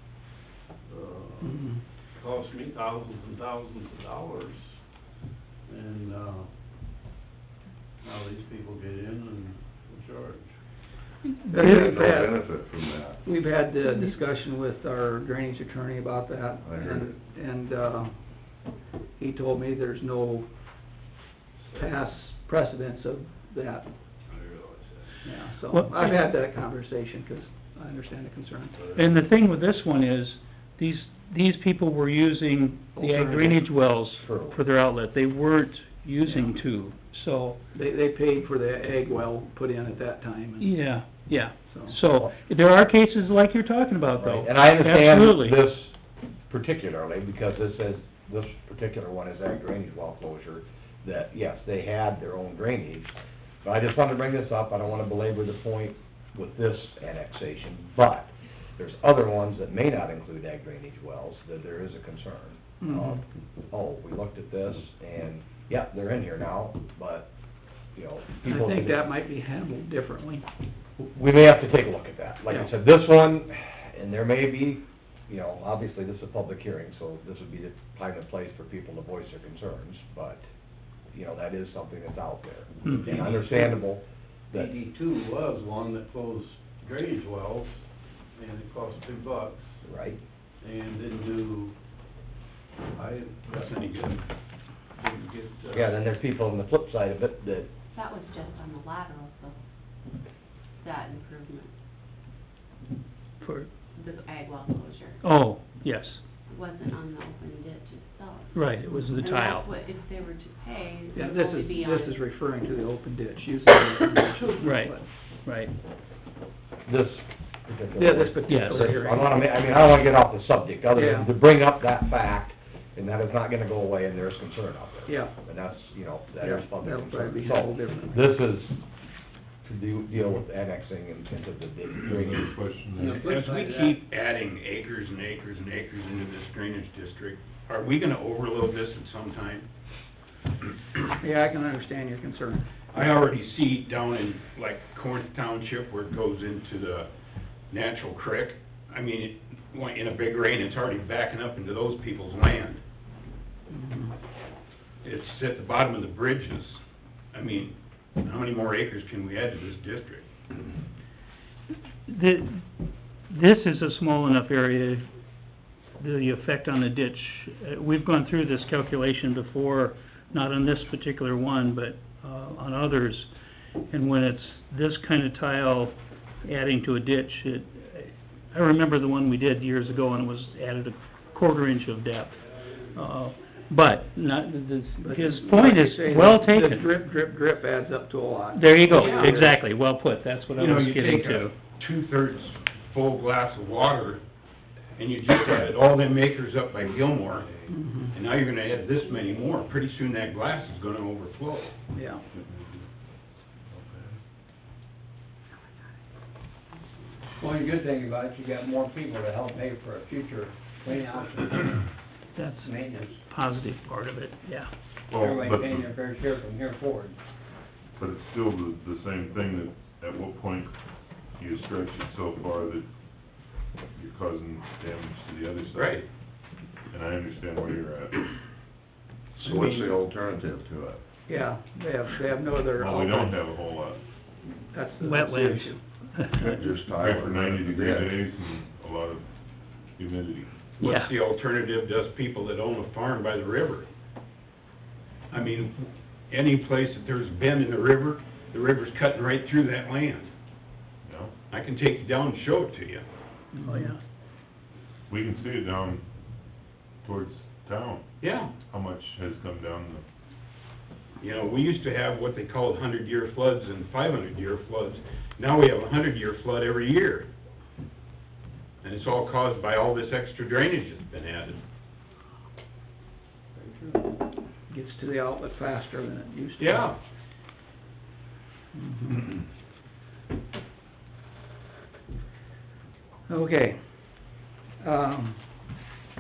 uh, cost me thousands and thousands of dollars. And, uh, now these people get in and will charge. There's There's no that. benefit from that. We've had the discussion with our drainage attorney about that. I heard And, and, uh, he told me there's no past precedence of that, I realize yeah, so Well, I've had that conversation, 'cause I understand the concerns. that. And the thing with this one is, these, these people were using the ag drainage wells True. for their outlet. They weren't using Yeah. two, so, They, they paid for the egg well put in at that time, and yeah, yeah. so. So, there are cases like you're talking about though. Right, And I understand Absolutely. this particularly, because this is, this particular one is that drainage well closure, that, yes, they had their own drainage. But I just wanted to bring this up, I don't wanna belabor the point with this annexation, but there's other ones that may not include ag drainage wells, that there is a concern of, Mhm. oh, we looked at this, and, yeah, they're in here now, but, you know, And people... I think that might be handled differently. we may have to take a look at that. Like Yeah. I said, this one, and there may be, you know, obviously this is a public hearing, so this would be the time and place for people to voice their concerns, but, you know, that is something that's out there. Hmm. And understandable that, DD two was one that closed drainage wells, and it cost two bucks, right? and didn't do, I, that's any good. Didn't get, uh, Yeah, then there's people on the flip side of it that, That was just on the lateral, so, that improvement, For- the ag well closure, Oh, yes, wasn't on the open ditch itself. right, it was the And that's tile. what, if they were to pay, Yeah, it this would only is, be on. this is referring to the open ditch, using the open ditch. Right. Right, this particular. Yeah, this one- particular particular hearing. hearing. I wanna, ma- I mean, I don't wanna get off the subject, other Yeah. than to bring up that fact, and that is not gonna go away, and there's concern out there. Yeah. And that's, you know, that Yeah, is public that'll probably concern. be So, handled differently. this is to do, deal with annexing and into the drainage. Yeah. As we keep adding acres and acres and acres into this drainage district, are we gonna overload this at some time? Yeah, I can understand your concern. I already see down in, like, Corinth Township where it goes into the natural creek. I mean, it- when- in a big rain, it's already backing up into those people's land. It's at the bottom of the bridges. I mean, how many more acres can we add to this district? Th this is a small enough area, the effect on the ditch, uh, we've gone through this calculation before, not on this particular one, but, uh, on others. And when it's this kind of tile adding to a ditch, it, I remember the one we did years ago and it was added a quarter inch of depth. Uh, but, not, this, But his like point you is say, well the- taken. The drip, drip, drip adds up to a lot. There you go, Yeah. exactly, well put, that's what I You know, was you getting take to. a two-thirds full glass of water, and you just added all them acres up by Gilmore, Mhm. and now you're gonna add this many more, pretty soon that glass is gonna overflow. Yeah. One good thing about it, you got more people to help pay for a future clean out and That's maintenance. a positive part of it, yeah. Everybody paying their fair share from here forward. But it's still the, the same thing that, at what point you stretch it so far that you're causing damage to the other side. Right. And I understand where you're at. So what's the alternative to it? Yeah, they have, they have no other. Well, we don't have a whole lot. That's the- that's the Wetlands. issue. Just tile Except for it. ninety degree Yeah. days and a lot of humidity. What's Yeah. the alternative to us people that own a farm by the river? I mean, any place that there's a bend in the river, the river's cutting right through that land. No, I can take you down and show it to you. Oh, Mm-hmm. yeah. we can see it down towards town, Yeah. how much has come down You know, we used to have what they called hundred-year floods and five-hundred-year floods. Now we have a hundred-year flood every year. And it's all caused by all this extra drainage that's been added. Gets to the outlet faster than it used to. Yeah, Mhm. Okay. Um,